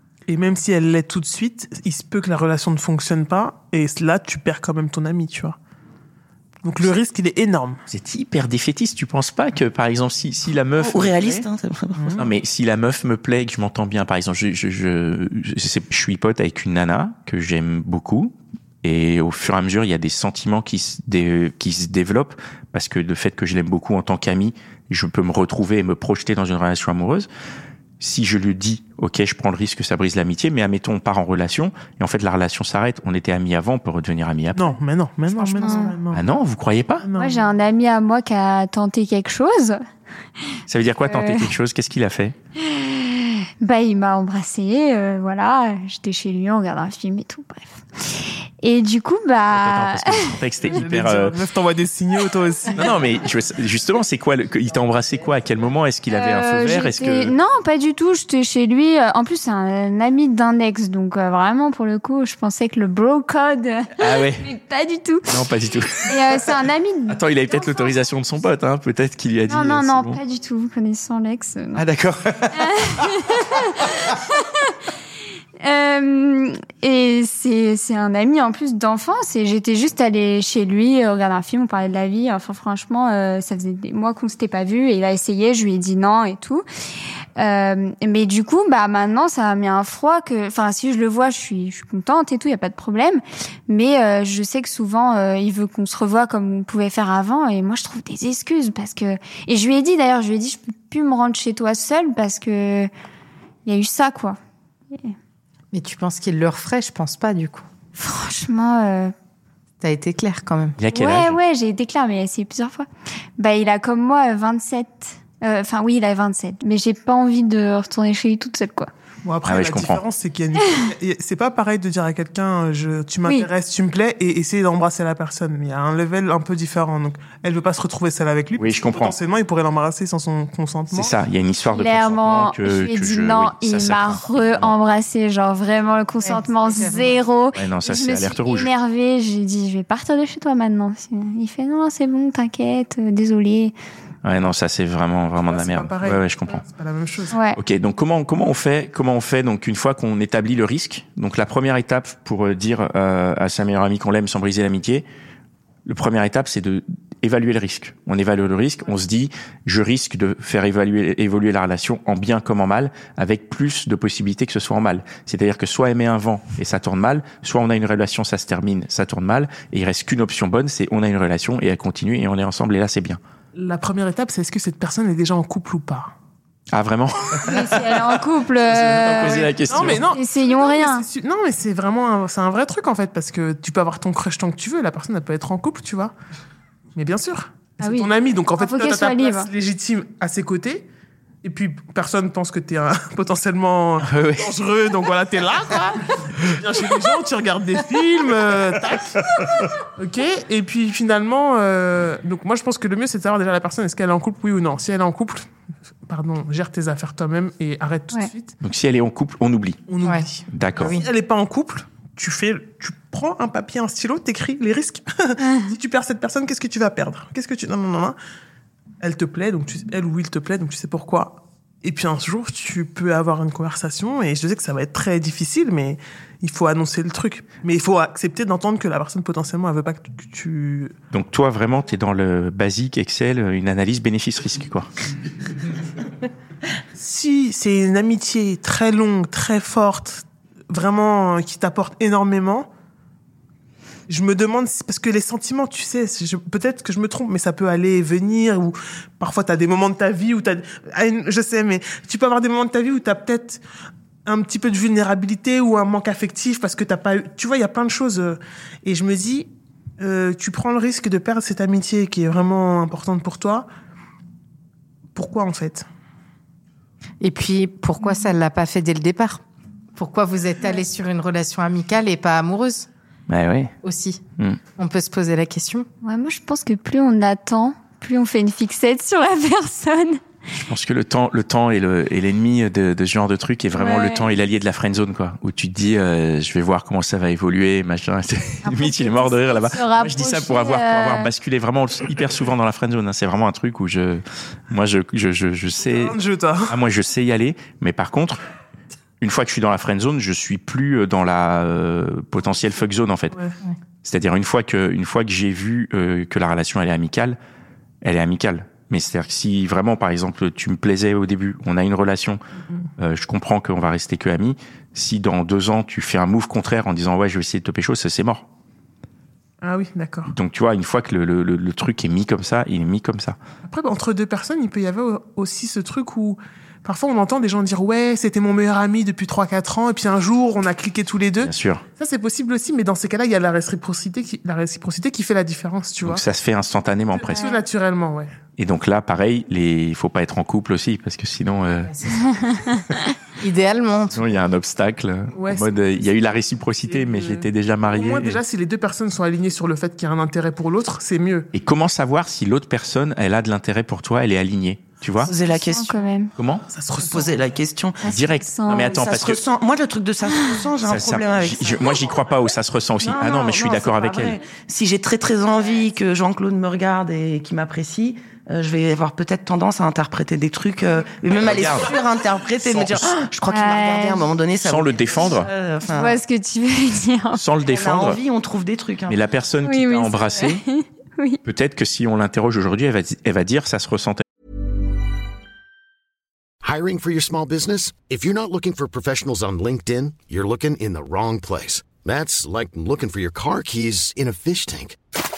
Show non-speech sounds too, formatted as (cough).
Et même si elle l'est tout de suite, il se peut que la relation ne fonctionne pas, et là, tu perds quand même ton ami, tu vois. Donc le risque, il est énorme. C'est hyper défaitiste. Tu penses pas que par exemple si, si la meuf Ou réaliste, hein, c'est- Hmm. Non mais si la meuf me plaît et que je m'entends bien, par exemple, je, je, je, je, c'est- je suis pote avec une nana que j'aime beaucoup et au fur et à mesure il y a des sentiments qui se, dé- qui se développent parce que le fait que je l'aime beaucoup en tant qu'ami, je peux me retrouver et me projeter dans une relation amoureuse. Si je lui dis, ok, je prends le risque que ça brise l'amitié, mais admettons on part en relation et en fait la relation s'arrête. On était amis avant, on peut redevenir amis après. Non, mais non, mais non, mais non. Franchement. mais non. Ah non, vous croyez pas Non. Moi, j'ai un ami à moi qui a tenté quelque chose. Ça veut dire quoi tenter Euh. quelque chose Qu'est-ce qu'il a fait Bah, il m'a embrassé. euh, voilà, j'étais chez lui, on regardait un film et tout. Bref. Et du coup, Attends, bah, parce que le contexte est Ah. (laughs) Je vais hyper. dire, euh, Meuf, t'envoies des signaux, toi aussi. Non, non, mais je veux- justement, c'est quoi le- Il t'a embrassé quoi À quel moment Est-ce qu'il avait un feu Euh, vert Est-ce j'étais- que Non, pas du tout. J'étais chez lui. Euh, En plus, c'est un ami d'un ex. Donc, euh, vraiment, pour le coup, je pensais que le bro code. (laughs) Ah ouais. Mais pas du tout. Non, pas du tout. (laughs) Et euh, c'est un ami. de- Attends, il avait peut-être l'autorisation de son pote, hein Peut-être qu'il lui a dit. Non, non, euh, c'est non, bon. pas du tout. Vous connaissez l'ex. euh, non. Ah d'accord. Euh, et c'est c'est un ami en plus d'enfance. Et j'étais juste allée chez lui, euh, regarder un film, on parlait de la vie. Enfin, franchement, euh, ça faisait des mois qu'on s'était pas vu. Et il a essayé, je lui ai dit non et tout. Euh, mais du coup, bah maintenant, ça a mis un froid que, enfin, si je le vois, je suis, je suis contente et tout, il y a pas de problème. Mais euh, je sais que souvent, euh, il veut qu'on se revoie comme on pouvait faire avant, et moi, je trouve des excuses parce que. Et je lui ai dit d'ailleurs, je lui ai dit, je peux plus me rendre chez toi seule parce que il y a eu ça, quoi. Mais tu penses qu'il le referait Je pense pas, du coup. Franchement. euh, T'as été claire quand même. Il y a quel ouais, âge ouais, j'ai été claire, mais c'est plusieurs fois. Bah, il a comme moi euh, 27. Euh, Enfin, oui, il a 27. Mais j'ai pas envie de retourner chez lui toute seule, quoi. Bon, après, Ah ouais, la je comprends. différence, c'est qu'il y a une- (laughs) et C'est pas pareil de dire à quelqu'un, euh, je, tu m'intéresses, tu me plais, et essayer d'embrasser la personne. Il y a un level un peu différent. Donc, elle veut pas se retrouver seule avec lui. Oui, je parce que comprends. Potentiellement, il pourrait l'embrasser sans son consentement. C'est ça, il y a une histoire de Clairement, consentement je que, lui ai que dit je- non, oui, ça, il ça m'a craint. Non. re-embrassé, genre vraiment le consentement c'est clairement. zéro. Ouais, non, ça je c'est me suis alerte rouge. énervée, j'ai dit je vais partir de chez toi maintenant. Il fait non, c'est bon, t'inquiète, euh, désolé. Ouais, non, ça c'est vraiment vraiment de la Ah, C'est pas merde. pareil. Ouais, ouais, je comprends. C'est pas la même chose. Ouais. Ok, donc comment comment on fait comment on fait donc une fois qu'on établit le risque donc la première étape pour euh, dire euh, à sa meilleure amie qu'on l'aime sans briser l'amitié le première étape c'est de évaluer le risque on évalue le risque on se dit je risque de faire évaluer évoluer la relation en bien comme en mal avec plus de possibilités que ce soit en mal c'est-à-dire que soit elle met un vent et ça tourne mal soit on a une relation ça se termine ça tourne mal et il reste qu'une option bonne c'est on a une relation et elle continue et on est ensemble et là c'est bien La première étape, c'est est-ce que cette personne est déjà en couple ou pas ah vraiment Mais si elle est en (laughs) couple, euh, poser la question Non, mais non. essayons Non, mais rien. c'est su- Non, mais c'est vraiment un, c'est un vrai truc en fait, parce que tu peux avoir ton crush tant que tu veux, la personne elle peut être en couple, tu vois. Mais bien sûr, Ah c'est oui. ton ami, donc en fait, faut toi, qu'elle t'as ta soit libre. place légitime à ses côtés. Et puis personne pense que t'es un (laughs) (laughs) potentiellement Ouais, ouais. dangereux, donc voilà, t'es là, quoi. Tu viens chez les gens, tu regardes des films, euh, tac. Ok. Et puis finalement, euh, donc moi je pense que le mieux c'est de savoir déjà la personne est-ce qu'elle est en couple, oui ou non. Si elle est en couple, pardon, gère tes affaires toi-même et arrête tout Ouais. de suite. donc si elle est en couple on oublie On oublie. Ouais. d'accord Oui. Si elle n'est pas en couple, tu fais, tu prends un papier, un stylo, t'écris les risques. (laughs) si tu perds cette personne, qu'est-ce que tu vas perdre Qu'est-ce que tu non non non non. Elle te plaît, donc tu, elle ou il te plaît, donc tu sais pourquoi. Et puis un jour, tu peux avoir une conversation, et je sais que ça va être très difficile, mais il faut annoncer le truc. Mais il faut accepter d'entendre que la personne potentiellement, elle veut pas que tu- tu. Donc toi vraiment t'es dans le basique Excel, une analyse bénéfice risque quoi. Si c'est une amitié très longue, très forte, vraiment euh, qui t'apporte énormément, je me demande si- parce que les sentiments, tu sais, si je- peut-être que je me trompe, mais ça peut aller et venir ou parfois t'as des moments de ta vie où t'as, à une- je sais, mais tu peux avoir des moments de ta vie où t'as peut-être un petit peu de vulnérabilité ou un manque affectif parce que t'as pas eu, tu vois, il y a plein de choses euh, et je me dis, euh, tu prends le risque de perdre cette amitié qui est vraiment importante pour toi. Pourquoi en fait? Et puis, pourquoi ça ne l'a pas fait dès le départ Pourquoi vous êtes allé sur une relation amicale et pas amoureuse Bah ouais. aussi Hmm. On peut se poser la question. Ouais, moi, je pense que plus on attend, plus on fait une fixette sur la (laughs) personne. Je pense que le temps, le temps est le est l'ennemi de, de ce genre de truc et vraiment Ouais. le temps est l'allié de la friend zone quoi. Où tu te dis euh, je vais voir comment ça va évoluer machin. (laughs) Ah, C'est- Limite il est mort de rire là-bas. Se Moi, je dis ça pour avoir, pour rapprocher, avoir euh, basculé vraiment hyper souvent dans la friend zone. hein. C'est vraiment un truc où je moi je je je, je sais Un jeu, toi. ah moi je sais y aller mais par contre une fois que je suis dans la friend zone je suis plus dans la euh, potentielle fuck zone en fait. Ouais. C'est-à-dire une fois que une fois que j'ai vu euh, que la relation elle est amicale, elle est amicale. Mais c'est-à-dire que si vraiment par exemple tu me plaisais au début, on a une relation, Mm-hmm. euh, je comprends qu'on va rester que amis. Si dans deux ans tu fais un move contraire en disant ouais je vais essayer de te pécho, ça c'est mort. Ah oui, d'accord. Donc tu vois une fois que le, le, le- le truc est mis comme ça, il est mis comme ça. Après, bah, entre deux personnes, il peut y avoir aussi ce truc où parfois on entend des gens dire Ouais, c'était mon meilleur ami depuis 3-4 ans, et puis un jour on a cliqué tous les deux. Bien sûr. Ça, c'est possible aussi, mais dans ces cas-là, il y a la réciprocité qui, la réciprocité qui fait la différence, tu vois. Donc ça se fait instantanément presque. Plutôt naturellement, ouais. Et donc là pareil, les il faut pas être en couple aussi parce que sinon euh, Idéalement, sinon il y a un obstacle. Ouais, en mode euh, il y a eu la réciprocité mais c'est- j'étais déjà Au marié. moins, et- déjà, si les deux personnes sont alignées sur le fait qu'il y a un intérêt pour l'autre, c'est mieux. Et comment savoir si l'autre personne, elle a de l'intérêt pour toi, elle est alignée Tu vois Poser la sent question. quand même. Comment Ça se ressent. Poser la question. Ça se Direct. sent, Non mais oui. attends, Ah, ça parce se que ressent. Moi, le truc de ça se ressent, j'ai un ça- ça- problème avec j'y- ça. je- moi, j'y crois pas au ça se ressent aussi. Non, ah non, mais je suis non, d'accord c'est avec pas elle. vrai. Si j'ai très très envie que Jean-Claude me regarde et qu'il m'apprécie, euh, je vais avoir peut-être tendance à interpréter des trucs, euh, et même à les Regarde. surinterpréter, Sans- me dire, Ah, je crois qu'il m'a Ouais. regardé à un moment donné. Ça Sans le défendre, Euh, enfin, Je vois ce que tu veux dire. sans le on a défendre. envie, on trouve des trucs. hein. Mais la personne Oui, qui oui, t'a c'est embrassé, Oui. peut-être que si on l'interroge aujourd'hui, elle va, di- elle va dire ça se ressentait. Hiring for your small business? If you're not looking for professionals on LinkedIn, you're looking in the wrong place. That's like looking for your car keys in a fish tank.